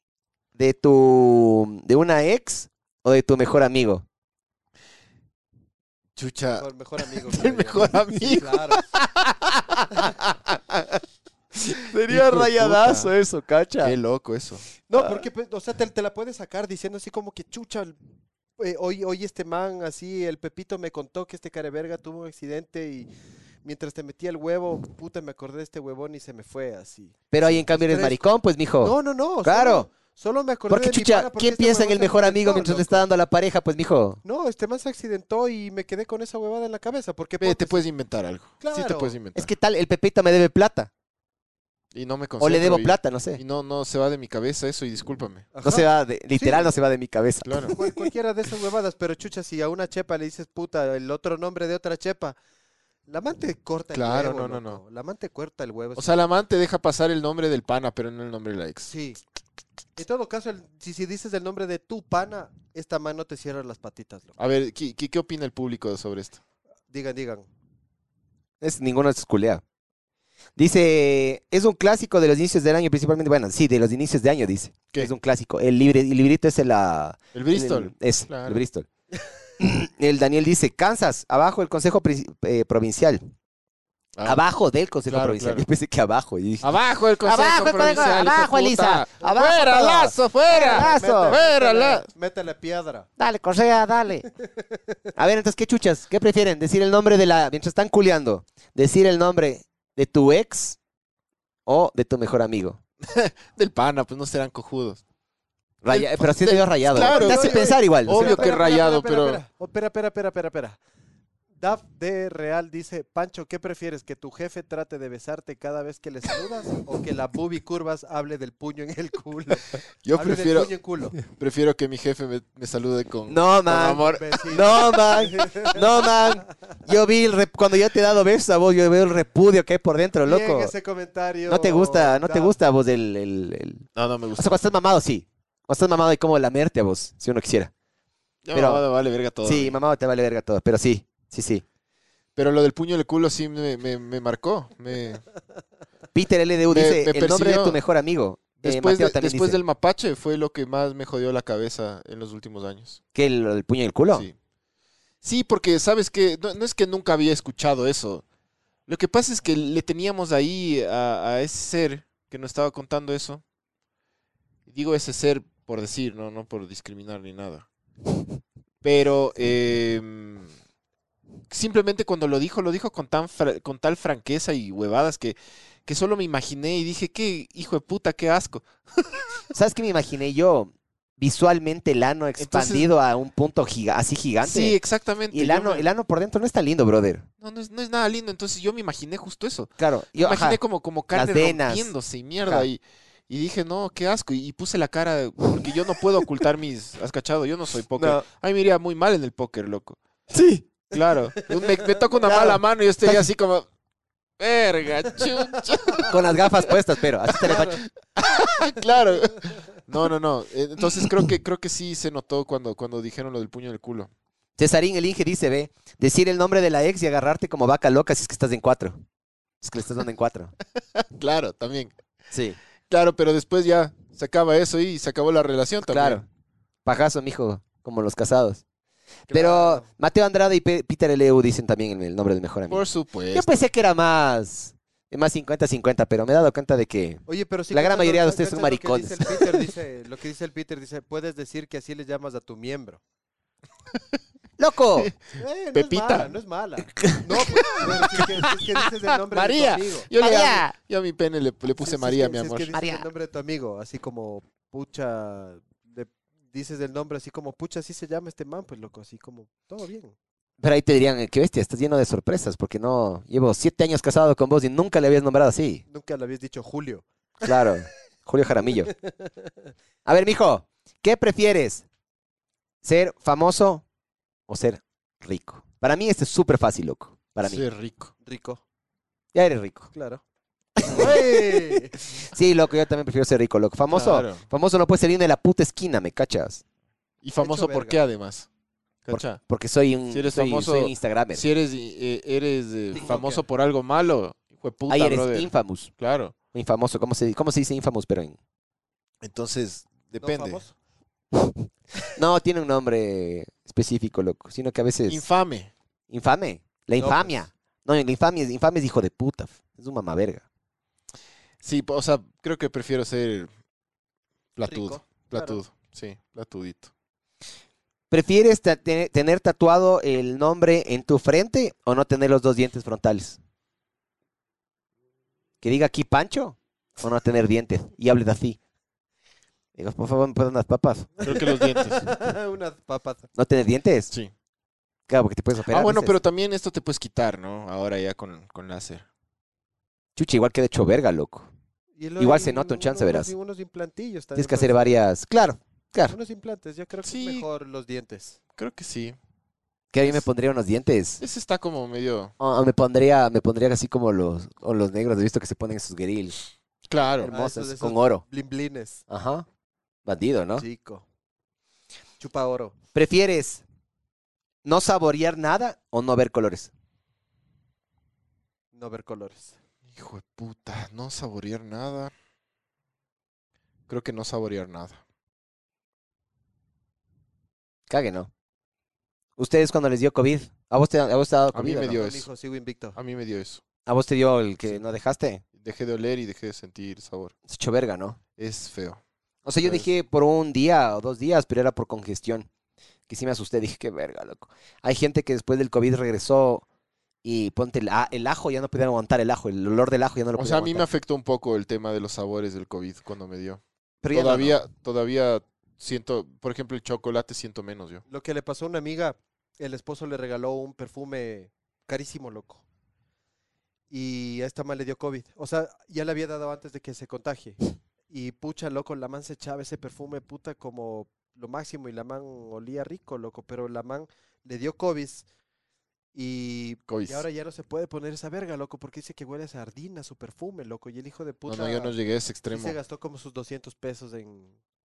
de tu, de una ex o de tu mejor amigo? Chucha. Mejor, Ah. mejor amigo. El creo yo. mejor Sí, amigo. claro. Sería Hijo de rayadazo puta. eso, cacha. Qué loco eso. No, porque, pues, o sea, te, te la puedes sacar diciendo así como que chucha. el- eh, hoy, hoy este man, así, el Pepito me contó que este careverga tuvo un accidente y mientras te metía el huevo, puta, me acordé de este huevón y se me fue así. Pero ahí en cambio eres Tres- maricón, pues, mijo. No, no, no. Claro. Solo, solo me acordé Porque de mi chucha, pana porque ¿quién este piensa en huevón el se mejor amigo accidentó, mientras le loco. está dando a la pareja, pues, mijo? No, este man se accidentó y me quedé con esa huevada en la cabeza. Porque Ve, Eh, te puta, puedes inventar algo. Sí te Claro. puedes inventar. Es que tal, el Pepito me debe plata. Y no me O le debo concentro y- plata, no Y sé. no, no se va de mi cabeza eso y discúlpame. No ajá, se va, de- literal, no se va de mi cabeza. Claro. cual- cualquiera de esas huevadas, pero chucha, si a una chepa le dices puta, el otro nombre de otra chepa, la amante corta el Claro, huevo. no, no, no. loco. La amante corta el huevo. O sea, la amante deja pasar el nombre del pana, pero no el nombre de la ex. Sí. En todo caso, el- si, si dices el nombre de tu pana, esta mano te cierra las patitas. loco. A ver, ¿qué, qué, qué opina el público sobre esto? Digan, digan. Es ninguno de sus culea. Dice, es un clásico de los inicios del año, principalmente, bueno, sí, de los inicios de año, dice. ¿Qué? Es un clásico. El, libre, el librito es la... El Bristol. el- es, Claro. el Bristol. el Daniel dice, Kansas, abajo el Consejo Pri- eh, Provincial. Ah. Abajo del Consejo Claro, Provincial. claro. Yo pensé que abajo. Y dije, Abajo el consejo Abajo el consejo, provincial. hijo de abajo, puta. Elisa, abajo Fuera, todo. lazo, fuera. Lazo. Fuera, la la. Métele piedra. Dale, Correa, dale. A ver, entonces, ¿qué chuchas? ¿Qué prefieren? ¿Decir el nombre de la... Mientras están culeando, decir el nombre de tu ex o de tu mejor amigo? Del pana, pues no serán cojudos. Raya- pero sí te veo rayado. Pues, claro, te hace oye, pensar igual. ¿no es Obvio cierto? que rayado, pero- Espera, espera, espera, espera, espera. Daf de Real dice, Pancho, ¿qué prefieres? ¿Que tu jefe trate de besarte cada vez que le saludas o que la bubi curvas hable del puño en el culo? Yo Hable prefiero, del puño en culo. prefiero que mi jefe me, me salude con, No, con man. amor. Besito. No, man. No, man. Yo vi el rep- cuando yo te he dado besos a vos, yo veo el repudio que hay por dentro, Bien loco. ese comentario. No te gusta, no te Daf. gusta a vos el, el- el- No, no me O sea, gusta. cuando estás mamado, sí. Cuando estás mamado hay como lamerte a vos, si uno quisiera. Ya pero- me vale verga todo. Sí, mamado te vale verga todo, pero sí, sí, sí. Pero lo del puño en el culo sí me, me- me marcó. Eh, Me... Peter LDU Me- dice me el nombre de persiguió. tu mejor amigo. Eh, Después, Mateo de- también después dice del mapache fue lo que más me jodió la cabeza en los últimos años. que el, el puño en el culo. Sí. Sí, porque sabes que no, no es que nunca había escuchado eso. Lo que pasa es que le teníamos ahí a, a ese ser que nos estaba contando eso. Digo ese ser por decir, no, no por discriminar ni nada. Pero em, simplemente cuando lo dijo, lo dijo con, tan fra- con tal franqueza y huevadas que, que solo me imaginé y dije, qué hijo de puta, qué asco. ¿Sabes qué me imaginé yo? Visualmente el ano Entonces- expandido a un punto giga- así gigante. Sí, exactamente. y el yo ano, me- el ano por dentro no está lindo, brother. no, no es- no es nada lindo, entonces yo me imaginé justo eso. Claro, yo ajá, imaginé como, como Las carne venas. rompiéndose y mierda. Ajá. Y, y dije, no, qué asco. Y, y puse la cara, porque yo no puedo ocultar mis... ¿Has cachado? Yo no soy póker. No. A mí me iría muy mal en el póker, loco. Sí. Claro. Me, me toca una Claro. mala mano y yo estaría así como... Verga, chucha. con las gafas puestas, pero así te le facho. claro. No, no, no. Eh, Entonces creo que creo que sí se notó cuando, cuando dijeron lo del puño en el culo. Cesarín el Inge dice, ve, decir el nombre de la ex y agarrarte como vaca loca si es que estás en cuatro. Si es que le estás dando en cuatro. Claro, también. Sí. Claro, pero después ya Se acaba eso y se acabó la relación también. Claro. Pajazo, mijo, como los casados. Pero Mateo Andrade y Pe- Peter Eleu dicen también el nombre del mejor amigo. Por supuesto. Yo pensé que era más, más 50-50, pero me he dado cuenta de que... Oye, pero sí La gran cachas lo- mayoría de ustedes cachas son lo que dice maricones. el Peter, dice- Lo que dice el Peter dice, puedes decir que así le llamas a tu miembro. ¡Loco! Eh, no es Pepita. mala, no es mala. No, pues, pero si es que, si es que dices el nombre María. de tu amigo. Yo, le- María. yo a mi pene le, le Si- puse si es María, que- mi si es amor. que dices María. el nombre de tu amigo, así como pucha, le dices el nombre así como pucha, así se llama este man, pues loco, así como todo bien. Pero ahí te dirían, eh, qué bestia, estás lleno de sorpresas, porque no... Llevo siete años casado con vos y nunca le habías nombrado así. Nunca le habías dicho Julio. Claro, Julio Jaramillo. A ver, mijo, ¿qué prefieres? ¿Ser famoso o ser rico? Para mí este es súper fácil, loco. Para mí. Soy rico. Rico, Ya eres rico. claro. Sí, loco, yo también prefiero ser rico, loco. Famoso, Claro. famoso no puede salir de la puta esquina, ¿me cachas? Y famoso, Hecho ¿por qué además? ¿Cacha? Porque soy un, Si eres soy, famoso, soy un Instagramer. Si eres, eh, eres eh, famoso por algo malo, hijo de puta, Ahí eres brother. infamous. Claro. Infamoso, ¿cómo se, cómo se dice infamous? Pero en... Entonces, No, depende. famoso. No, tiene un nombre específico, loco. Sino que a veces... Infame. infame. La pues. No, infamia. No, la infamia, es- infame es hijo de puta. f- Es un mamaverga. Sí, po- o sea, creo que prefiero ser platudo. Rico, platudo, sí, platudito. ¿Prefieres ta- te- tener tatuado el nombre en tu frente o no tener los dos dientes frontales? Que diga aquí Pancho o no tener dientes y hable de así. Digo, por favor, me ponen unas papas. Creo que los dientes. Unas papas. ¿No tener dientes? Sí. Claro, porque te puedes operar. ah, bueno, dices. pero también esto te puedes quitar, ¿no? Ahora ya con, con láser. Chucha, igual que de hecho verga, loco. Y Igual se nota un chance, unos- verás. Unos, implantillos también. Tienes que puede hacer varias. Claro, ser. claro. Unos implantes, yo creo que Sí. es mejor los dientes. Creo que sí. Que a mí me pondría unos dientes. Ese está como medio. Ah, me pondría, me pondría así como los, o los negros, he visto que se ponen sus guerrillas Claro. Ah, hermosos, esos- con oro. Blimblines, Ajá. Bandido, ¿no? chico. Chupa oro. ¿Prefieres no saborear nada o no ver colores? No ver colores. Hijo de puta, no saborear nada. Creo que no saborear nada. Cague, ¿no? Ustedes cuando les dio COVID, ¿a vos te, a vos te ha dado A mí COVID, me no? dio Con eso. hijo, sigo invicto. A mí me dio eso. ¿A vos te dio el que no dejaste? Dejé de oler y dejé de sentir sabor. Es hecho verga, ¿no? Es feo. O sea, yo Pues- dije por un día o dos días, pero era por congestión. Que sí me asusté, dije, qué verga, loco. Hay gente que después del COVID regresó y ponte el, a- el ajo, ya no podían aguantar el ajo, el olor del ajo ya no lo O podían sea, a mí me aguantar. afectó un poco el tema de los sabores del COVID cuando me dio. Pero ya no, ¿no? Todavía, todavía siento, por ejemplo, el chocolate siento menos yo. Lo que le pasó a una amiga, el esposo le regaló un perfume carísimo, loco. Y a esta man le dio COVID. O sea, ya le había dado antes de que se contagie. Y pucha, loco, la man se echaba ese perfume, puta, como lo máximo. Y la man olía rico, loco. Pero la man le dio COVID. Y, Cois. y ahora ya no se puede poner esa verga, loco, porque dice que huele a sardina su perfume, loco. Y el hijo de No, puta no, yo no llegué a ese sí extremo. se gastó como sus 200 pesos en,